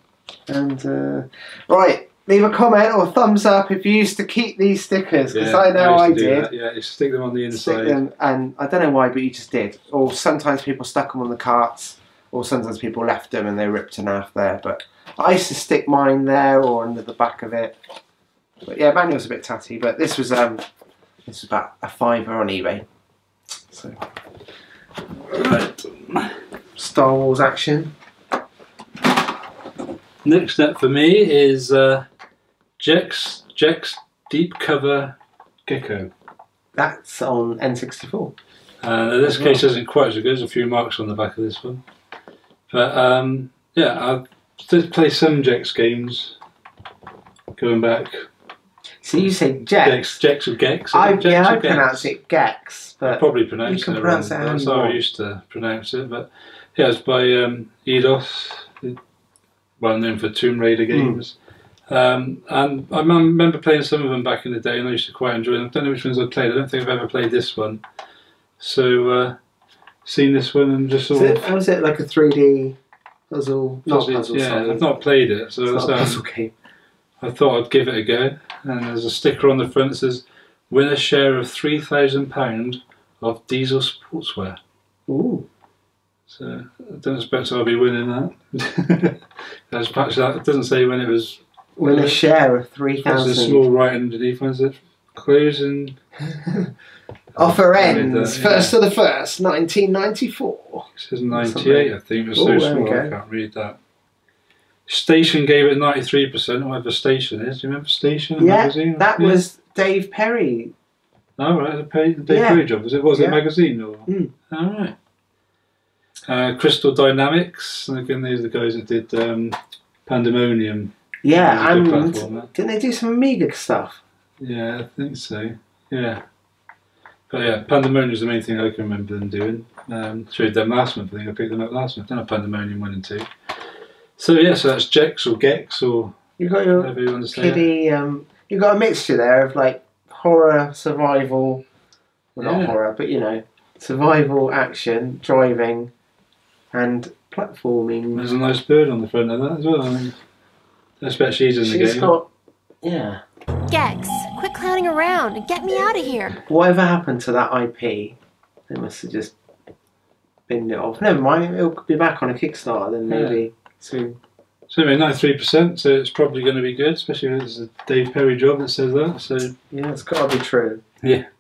And uh, right, leave a comment or a thumbs up if you used to keep these stickers because I know I, used to do did. that, Yeah, you stick them on the inside. them, and I don't know why, but you just did. Or sometimes people stuck them on the carts, or sometimes people left them and they ripped in half there. But I used to stick mine there or under the back of it. But yeah, manual's a bit tatty, but this was um, this was about a fiver on eBay. So Right. Star Wars action. Next up for me is uh, Jex Jex Deep Cover Gecko. That's on N64. Uh, this Oh, case isn't quite so good. There's a few marks on the back of this one, but um, yeah, I did play some Jex games going back. So you say Jex. Jex, Jex or Gex. I, Jex yeah, or I Gex? pronounce it Gex, I but probably pronounced you can it pronounce wrong. it how That's you how I used to pronounce it. But yeah, it's by um, Eidos, well known for Tomb Raider Hmm. games. Um, and I remember playing some of them back in the day, and I used to quite enjoy them. I don't know which ones I've played. I don't think I've ever played this one. So, uh, seen this one and just is sort it, of. how is it like a 3D puzzle? Not puzzle, yeah, sorry. I've not played it, so It's not a um, puzzle game. I thought I'd give it a go. And there's a sticker on the front that says, "Win a share of three thousand pound of Diesel Sportswear." Ooh. So I don't expect I'll be winning that. There's perhaps that it doesn't say when it was. Win a share of three thousand. There's a small writing underneath. When's it closing? Offer ends that, yeah. first of the first, 1994. It says 98, I think. It was Oh, so small I can't read that. Station gave it 93%, whatever Station is. Do you remember Station? Yeah, magazine? that Yeah. was Dave Perry. Oh, right, the the Dave Yeah. Perry job. Was it, was Yeah. it a magazine? Or? Mm. All right. Uh, Crystal Dynamics. And again, these are the guys that did um, Pandemonium. Yeah, That was a good and platform, didn't they do some Amiga stuff? Yeah, I think so. Yeah. But yeah, Pandemonium is the main thing I can remember them doing. Um, showed them last month. I think I picked them up last month. A Pandemonium 1 and 2. So yeah, so that's Jex or Gex or You got your whatever you want to say. kiddie. Um, you got a mixture there of like horror, survival. Well, not Yeah. horror, but you know, survival, action, driving, and platforming. There's a nice bird on the front of that as well. I mean, I expect she's in the She's game. got, yeah. Gex, quit clowning around and get me out of here. Whatever happened to that IP? They must have just binned it off. Never mind, it'll be back on a Kickstarter then maybe soon. So anyway, 93%, so it's probably going to be good, especially if it's a Dave Perry job that says that. So Yeah, it's got to be true. Yeah.